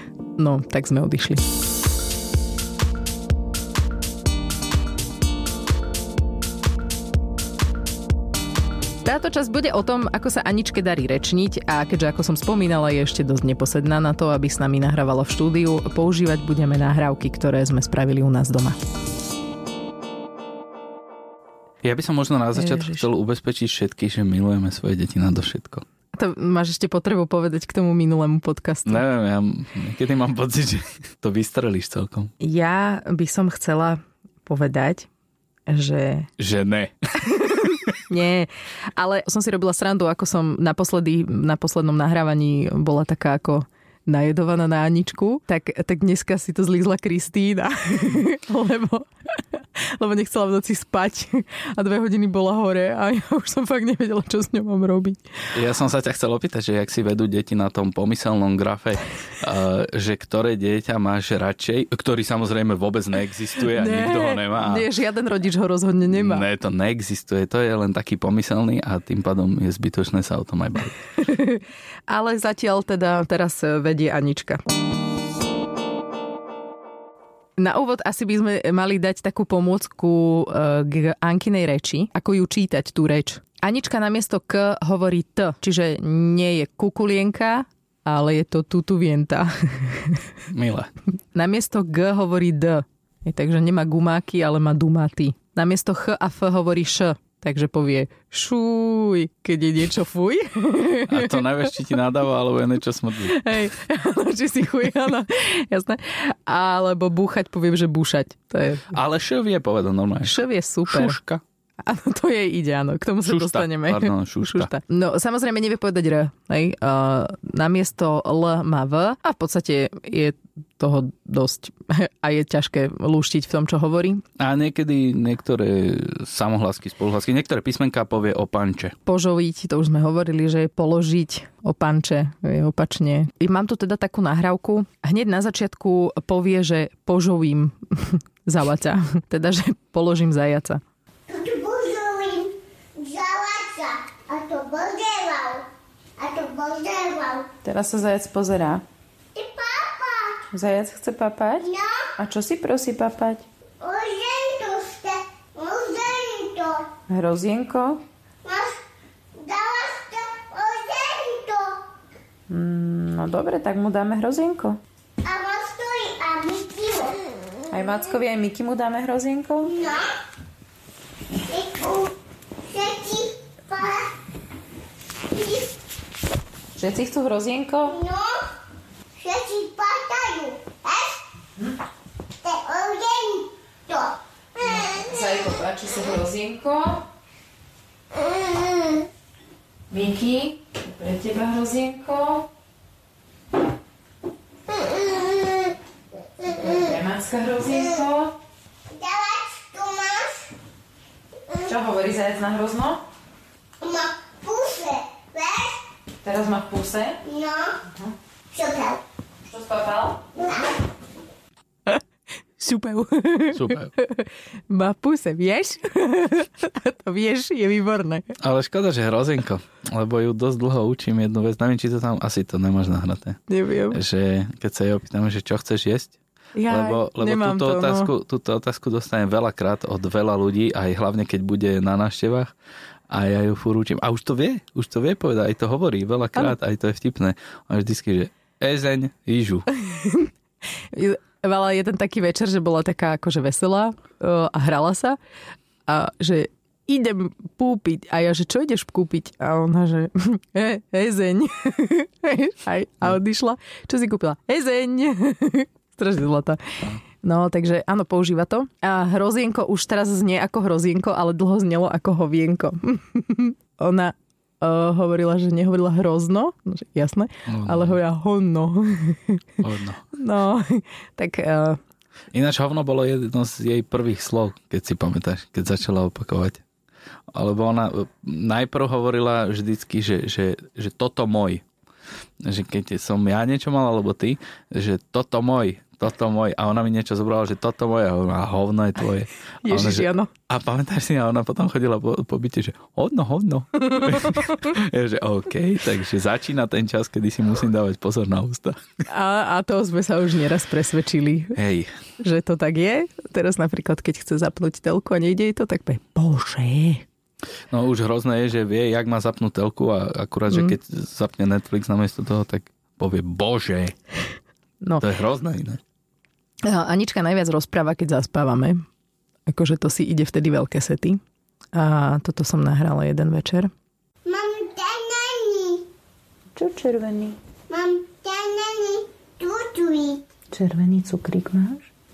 No, tak sme odišli. Táto časť bude o tom, ako sa Aničke darí rečniť a keďže ako som spomínala, je ešte dosť neposedná na to, aby s nami nahrávala v štúdiu, používať budeme nahrávky, ktoré sme spravili u nás doma. Ja by som možno na začiatku Ježiš. chcel ubezpečiť všetkých, že milujeme svoje deti na to všetko. To máš ešte potrebu povedať k tomu minulému podcastu. Neviem, ja niekedy mám pocit, že to vystrelíš celkom. Ja by som chcela povedať, že Že ne. nie, ale som si robila srandu, ako som naposledy, na poslednom nahrávaní bola taká ako najedovaná na Aničku, tak, tak dneska si to zlízla Kristína, lebo, lebo nechcela v noci spať a dve hodiny bola hore a ja už som fakt nevedela, čo s ňou mám robiť. Ja som sa ťa chcel opýtať, že jak si vedú deti na tom pomyselnom grafe, uh, že ktoré dieťa máš radšej, ktorý samozrejme vôbec neexistuje a nikto ho nemá. A- Nie, žiaden rodič ho rozhodne nemá. Ne, to neexistuje, to je len taký pomyselný a tým pádom je zbytočné sa o tom aj baviť. Ale zatiaľ teda teraz e, vedie Anička. Na úvod asi by sme mali dať takú pomôcku e, k Ankinej reči, ako ju čítať tú reč. Anička namiesto K hovorí T, čiže nie je kukulienka, ale je to tutuvienta. Milé. Namiesto G hovorí D, je, takže nemá gumáky, ale má dumaty. Namiesto H a F hovorí Š, takže povie šuj, keď je niečo fuj. A to nevieš, či ti nadáva, alebo je niečo smrdí. Hej, či si chuj, áno, jasné. Alebo búchať, poviem, že búšať. To je, Ale šo vie povedať normálne. šev je super. Šuška. Áno, to jej ide, áno, k tomu sa Šušta, dostaneme. pardon, šušta. No, samozrejme nevie povedať R, hej. Uh, namiesto L má V a v podstate je toho dosť a je ťažké lúštiť v tom, čo hovorí. A niekedy niektoré samohlasky, spoluhlasky, niektoré písmenká povie o panče. Požoviť, to už sme hovorili, že je položiť opanče, je opačne. I mám tu teda takú nahrávku. Hneď na začiatku povie, že požovím zajaca. teda, že položím zajaca. Tu buzulim zalaca, a to bozeval, a to bozeval. Teraz sa zajac pozerá. Ty papa, Zajac chce papať? no, A čo si prosí papať? uzen to ste, uzen to. Hrozienko? Mas, dala ste uzen to. Mm, No dobre, tak mu dáme hrozienko. A mas to i a mytilo. Aj Mackovi, aj Miky mu dáme hrozienko? No, i u všetci pa, i- Všetci chcú hrozienko? no, všetci patajú. Eš? Te uzen to. Zajko, páči sa hrozienko? Mm. Miky, pre teba hrozienko? Pre Macka hrozienko? Dávaš tu máš Čo hovorí zajac na hrozno? ma puse, vieš? Teraz má v puse. No. Super. Čo spapal? Super. Super. Má v puse, vieš? A to vieš je výborné. Ale škoda, že hrozienko, lebo ju dosť dlho učím jednu vec. Neviem, či to tam asi to nemáš nahraté. Neviem. Že keď sa jej opýtame, že čo chceš jesť, Ja lebo lebo nemám túto, to, otázku, No. túto otázku dostanem veľakrát od veľa ľudí, aj hlavne keď bude na návštevách. A ja ju furt učím. A už to vie, už to vie povedať, aj to hovorí veľakrát, aj to je vtipné. A vždycky, že ezeň, ižu. Mala jeden taký večer, že bola taká akože veselá e, a hrala sa a že idem kúpiť. A ja, že čo ideš kúpiť? A ona, že e, hezeň. Aj, a odišla. Čo si kúpila? Hezeň. Strašne zlatá. No, takže áno, používa to. A hrozienko už teraz znie ako hrozienko, ale dlho znelo ako hovienko. ona uh, hovorila, že nehovorila hrozno, no, že jasné, ale hovorila honno. Hodno. No, tak uh, Ináč hovno bolo jedno z jej prvých slov, keď si pamätáš, keď začala opakovať. Alebo ona e, najprv hovorila vždycky, že, že, že toto môj. Že keď som ja niečo mal, alebo ty, že toto môj, toto môj. A ona mi niečo zobrala, že toto môj. A ona, hovno je tvoje. A, ona, Ježiš, že, áno. a pamätáš si, a ona potom chodila po, po byte, že hodno, hodno. ja, že OK, takže začína ten čas, kedy si musím dávať pozor na ústa. A, a to sme sa už nieraz presvedčili, Hej, že to tak je. Teraz napríklad, keď chce zapnúť telku a nejde jej to, tak povie, bože. No už hrozné je, že vie, jak má zapnú telku a akurát, že keď zapne Netflix namiesto toho, tak povie bože. No, To je hrozné iné. A Anička najviac rozpráva, keď zaspávame. Akože to si ide vtedy veľké sety. A toto som nahrala jeden večer. Mám banany. Čo červený? Mám banany tutuit. Červený cukrík máš?